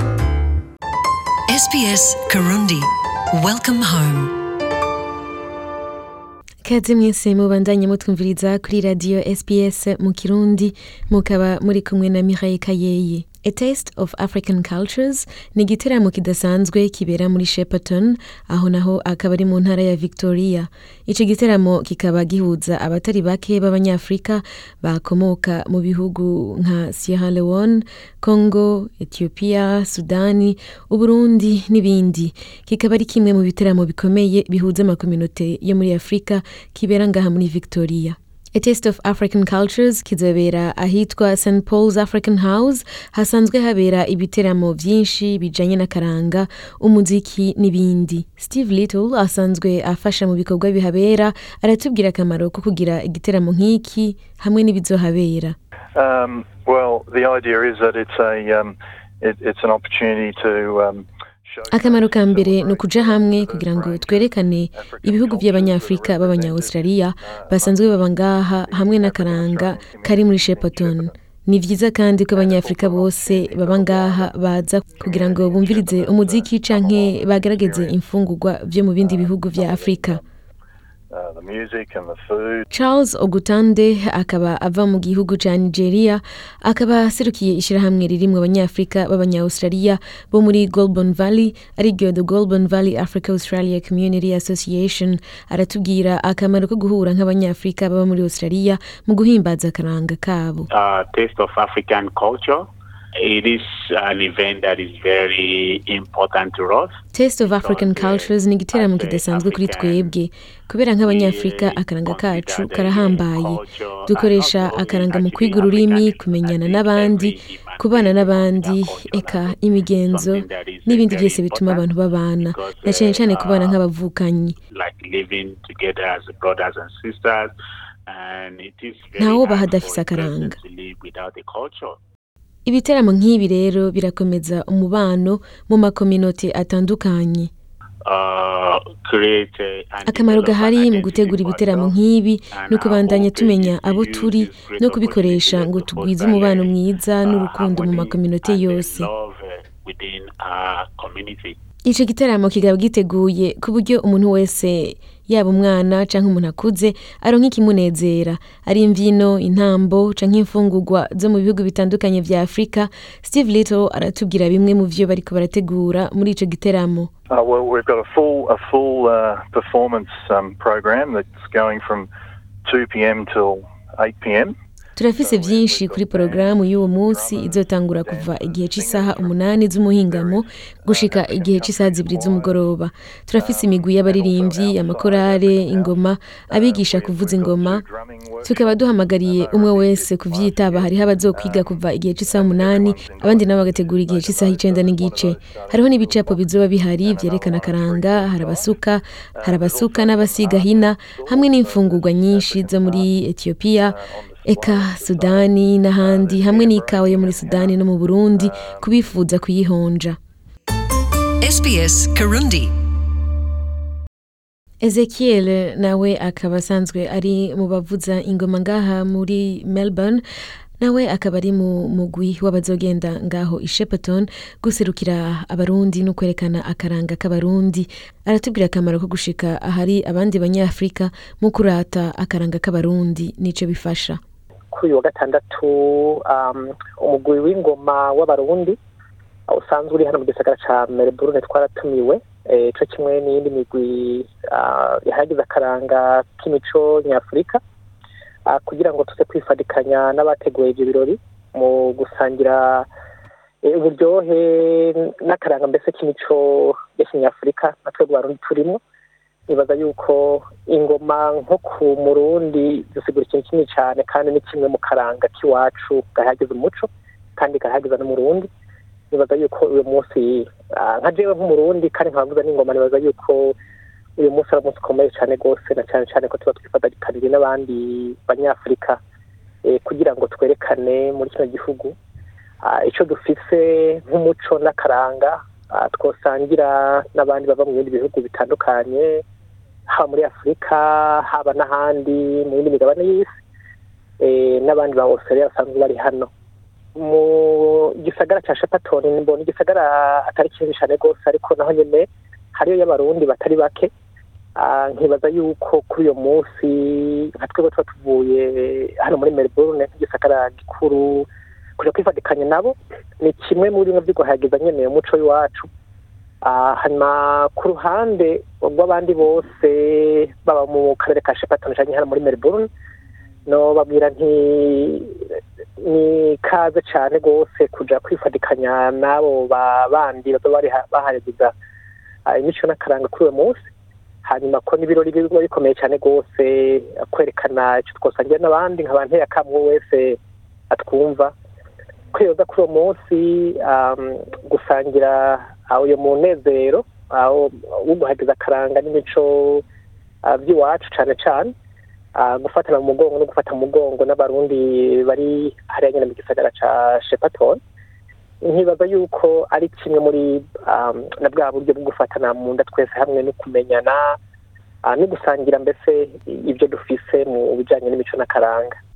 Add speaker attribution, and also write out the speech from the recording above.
Speaker 1: SBS Karundi. Welcome home.
Speaker 2: kaze mwese mubandanye mutwumviriza kuri radio sps mu kirundi mukaba muri kumwe na miraye kayeye a taste of african cultures ni igiteramo kidasanzwe kibera muri shepperton aho naho akaba ari mu ntara ya victoria. Ico giteramo kikaba gihuza abatari bake b'abanyafrika bakomoka mu bihugu nka sierra leone congo ethiopia sudani uburundi n'ibindi. Kikaba ari kimwe mu biteramo bikomeye bihuza amakominote yo muri afurika kibera ngaha muri victoria. A Taste of African Cultures kizabera ahitwa St Paul's African House hasanzwe habera ibiteramo vyinshi bijanye n'akaranga umuziki n'ibindi. Steve Little asanzwe afasha mu bikorwa bihabera aratubwira akamaro ko kugira igiteramo nk'iki hamwe n'ibizohabera.
Speaker 3: Um, well, the idea is that it's a um, it, it's an opportunity to um,
Speaker 2: akamaro ka mbere ni ukuja hamwe kugira ngo twerekane ibihugu by'abanyafurika b'abanya-australia basanzwe baba ngaha hamwe n'akaranga kari muri shepperton ni vyiza kandi ko abanyafurika bose baba ngaha baza kugira ngo bumvirize umuziki canke bagerageze imfungurwa vyo mu bindi bihugu vya afurika charles ogutande akaba ava mu gihugu ca nigeria akaba aserukiye ishirahamwe ririmwo abanyafurika b'abanya-australia bo muri golbon valley. Ariryo the golbon valley africa australia community association aratubwira akamaro ko guhura nk'abanyafurika baba muri australia mu guhimbaza akaranga kabo.
Speaker 4: Uh, Taste of African Culture. It is an event that is very important to us.
Speaker 2: taste of african cultures ni igiteramo kidasanzwe kuri twebwe kubera nk'abanyafurika akaranga kacu karahambaye dukoresha akaranga mu kwiga ururimi kumenyana n'abandi kubana n'abandi eka imigenzo n'ibindi byose bituma abantu babana na cyane cyane kubana nk'abavukanyi
Speaker 4: Like living together as brothers and sisters. And it is very
Speaker 2: Ntawoba
Speaker 4: hard
Speaker 2: hadafise
Speaker 4: for a person
Speaker 2: akaranga. Ibiteramo nk'ibi rero birakomeza umubano mu makominote atandukanye
Speaker 4: create a- and
Speaker 2: akamaro gahari mu gutegura
Speaker 4: ourselves.
Speaker 2: nk'ibi ni ukubandanya tumenya abo turi no kubikoresha ngo tugwize umubano mwiza
Speaker 4: uh,
Speaker 2: n'urukundo mu makominote yose
Speaker 4: community.
Speaker 2: ico gitaramo kikaba giteguye ku buryo umuntu wese yaba umwana canke umuntu akuze aronka ikimunezera ari imvyino intambo canke imfungurwa zo mu bihugu bitandukanye vya afurika steve little aratubwira bimwe mu vyo bariko barategura muri ico giteramo
Speaker 3: Uh, well, we've got a full a full uh, performance um, program that's going from 2 p.m. till 8 p.m.
Speaker 2: turafise vyinshi kuri porogaramu y'uwo munsi izotangura kuva igihe c'isaha umunani z'umuhingamo gushika igihe c'isaha zibiri z'umugoroba. Turafise imigwi y'abaririmvyi amakorale ingoma abigisha kuvuza ingoma. Tukaba duhamagariye umwe wese kuvyitaba hariho abazokwiga kuva igihe c'isaha umunani abandi nabo bagategura igihe c'isaha icenda n'igice. Hariho n'ibicapo bizoba bihari vyerekana akaranga hari abasuka hari abasuka n'abasiga hamwe n'imfungurwa nyinshi zo muri etiyopiya eka sudani n'ahandi hamwe n'ikawa yo muri sudani no mu burundi kubifuza kuyihonja.
Speaker 1: SBS Karundi.
Speaker 2: ezekiel nawe akaba asanzwe ari mu bavuza ingoma ngaha muri melbourne nawe akaba ari mu mugwi w'abazogenda ngaho i shepperton guserukira abarundi no kwerekana akaranga k'abarundi. Aratubwira akamaro ko gushika ahari abandi banyafurika mu kurata akaranga k'abarundi n'ico bifasha.
Speaker 5: Kuri uyu wa gatandatu um, umugwi w'ingoma w'abarundi usanzwe uri hano mu gisagara ca melbourne twaratumiwe. Eh, co kimwe n'iyindi migwi ah, ihagize akaranga k'imico nyafurika. Ah, kugira ngo tuze kwifadikanya n'abateguye ivyo birori mu gusangira eh, uburyohe n'akaranga mbese k'imico ya kinyafurika na twebwe barundi turimo nibaza yuko ingoma nko ku murundi zisigura ikintu kinini cyane kandi ni kimwe mu karanga k'iwacu gahagize umuco kandi gahagiza n'umurundi. Nibaza yuko uyu munsi ah, nka jewe nk'umurundi kandi nkabavuza n'ingoma nibaza yuko uyu munsi ari umunsi ukomeye cyane rwose na cyane cyane ko tuba twifadikanyije n'abandi banyafurika eh, kugira ngo twerekane muri kino gihugu. Ah, ico dufise nk'umuco n'akaranga ah, twosangira n'abandi bava mu bindi bihugu bitandukanye haba muri afurika haba n'ahandi mu yindi migabane y'isi eh, n'abandi ba australia basanzwe bari hano. Mu igisagara cya shepatoni mbona igisagara atari kinini cyane rwose ariko naho nyine hariyo y'abarundi batari bake. Ah, nkibaza yuko kuri uyo munsi nka twebwe tuba tuvuye hano muri melbourne nk'igisagara gikuru kuja kwifatikanya nabo ni kimwe muri bimwe vy'iguhayagiza nyene umuco w'iwacu. Hanyuma ku ruhande rw'abandi bose baba mu karere ka shepatoni canke hano muri melbourne no babwira nti ni kaze cyane rwose kuja kwifatikanya n'abo ba- bandi ha- bahayagiza ah, imico n'akaranga kuri uwo munsi. Hanyuma ko n'ibirori biba bikomeye cyane rwose kwerekana icyo twasangira n'abandi nkaba nteye akamwe wese atwumva. Kwiyoza kuri uwo munsi um, gusangira ah, uyo munezero ah, wo guhagiza akaranga n'imico ah, by'iwacu cyane cyane ah, gufatana mu mugongo no gufata mu mugongo n'abarundi bari hariya nyine mu gisagara ca shepaton nkibaza yuko ari kimwe muri um, na bwa buryo bwo gufatana mu nda twese hamwe no kumenyana ah, no gusangira mbese ibyo dufise mu bijanye n'imico n'akaranga.